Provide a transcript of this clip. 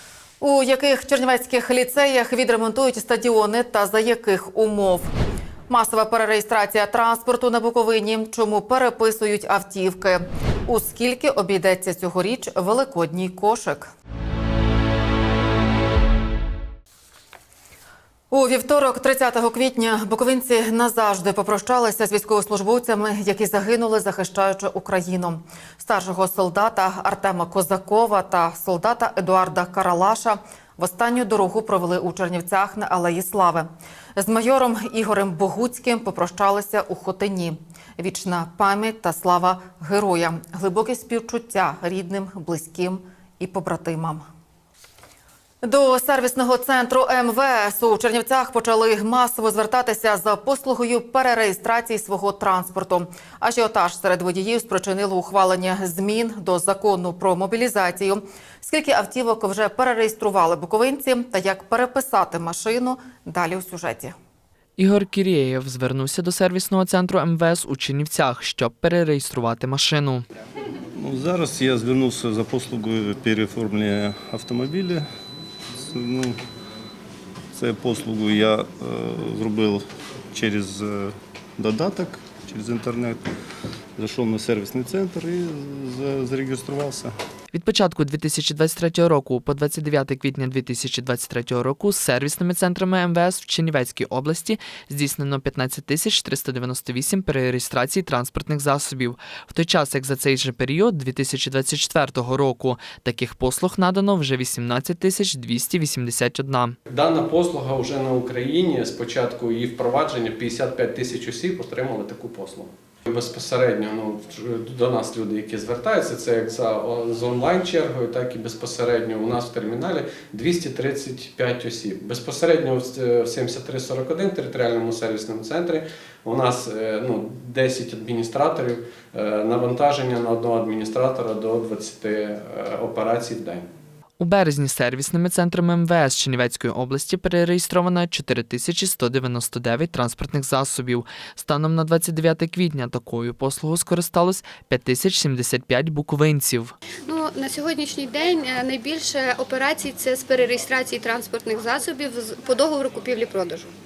У яких чернівецьких ліцеях відремонтують стадіони та за яких умов? Масова перереєстрація транспорту на Буковині. Чому переписують автівки? У скільки обійдеться цьогоріч великодній кошик? У вівторок, 30 квітня, буковинці назавжди попрощалися з військовослужбовцями, які загинули, захищаючи Україну. Старшого солдата Артема Козакова та солдата Едуарда Каралаша в останню дорогу провели у Чернівцях на Алеї Слави. З майором Ігорем Богуцьким попрощалися у Хотині. Вічна пам'ять та слава героям, глибоке співчуття рідним, близьким і побратимам. До сервісного центру МВС у Чернівцях почали масово звертатися за послугою перереєстрації свого транспорту. Ажіотаж серед водіїв спричинило ухвалення змін до закону про мобілізацію. Скільки автівок вже перереєстрували буковинці та як переписати машину далі у сюжеті. Ігор Кірєєв звернувся до сервісного центру МВС у Чернівцях, щоб перереєструвати машину. Ну, зараз я звернувся за послугою переоформлення автомобіля. Ну, це послугу я е, зробив через е, додаток, через інтернет. Зайшов на сервісний центр і зареєструвався. Від початку 2023 року по 29 квітня 2023 року з сервісними центрами МВС в Чернівецькій області здійснено 15 тисяч 398 перереєстрацій транспортних засобів. В той час, як за цей же період 2024 року таких послуг надано вже 18 тисяч 281. Дана послуга вже на Україні з початку її впровадження 55 тисяч осіб отримали таку послугу. Безпосередньо ну, до нас люди, які звертаються, це як за з онлайн-чергою, так і безпосередньо у нас в терміналі 235 осіб. Безпосередньо в е, 7341 територіальному сервісному центрі у нас е, ну, 10 адміністраторів, е, навантаження на одного адміністратора до 20 е, операцій в день. У березні сервісними центрами МВС Чернівецької області перереєстровано 4199 транспортних засобів. Станом на 29 квітня такою послугою скористалось 5075 буковинців. Ну на сьогоднішній день е, найбільше операцій це з перереєстрації транспортних засобів по договору купівлі-продажу.